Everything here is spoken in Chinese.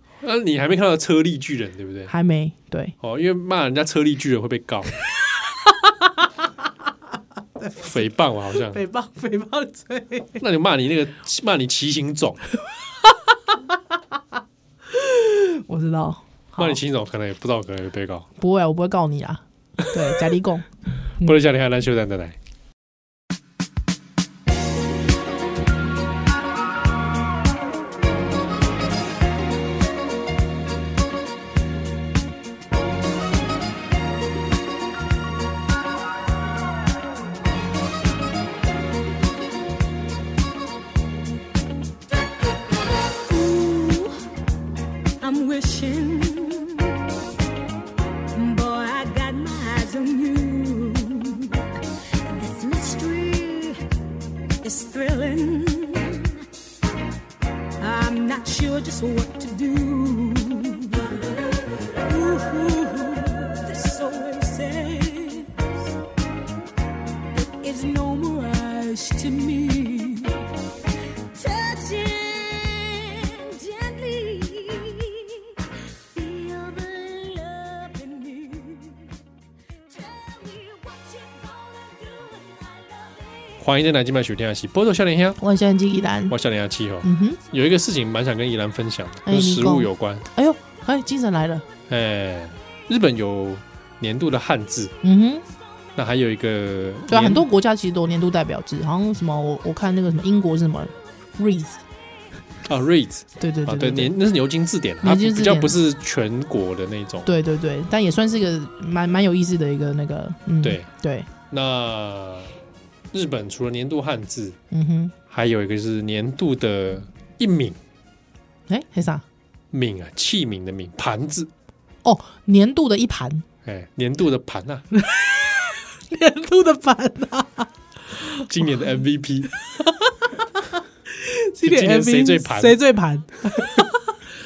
那你还没看到车力巨人对不对？还没对。哦，因为骂人家车力巨人会被告， 诽谤啊我好像。诽谤，诽谤罪。那你骂你那个骂你骑行种，我知道。好骂你骑行种可能也不知道可能会被告。不会啊，我不会告你 啊。对，假立共。嗯不能下你看篮球蛋再来。 Ooh, I'm wishing, boy, I got my eyes on you. This mystery is thrilling. I'm not sure just what to do. Ooh, this always says it is no mirage to me touching gently. Feel the love in me. Tell me what you gonna do when I love it. 欢迎在南京麦雪天下戏，波多笑脸香，我很喜欢基吉兰。我笑脸香气候。嗯哼，有一个事情蛮想跟宜兰分享的，哎跟食你物说有关。哎呦，哎，精神来了。哎，日本有年度的汉字，嗯哼，那还有一个对啊，年很多国家其实都有年度代表制，好像什么我我看那个什么英国是什么 Rees，啊 r a t s 对对啊，对对，对对年那是牛津字典，它牛津字比较典不是全国的那种。对对对，但也算是一个蛮蛮有意思的一个那个，嗯，对，对，那日本除了年度汉字，嗯哼，还有一个是年度的一皿哎，黑啥？皿啊，器皿的皿，盘子，哦年度的一盘，哎，年度的盘啊， 年度的盘啊，今年的 MVP 今今年 MVP 谁最盘谁最 盘？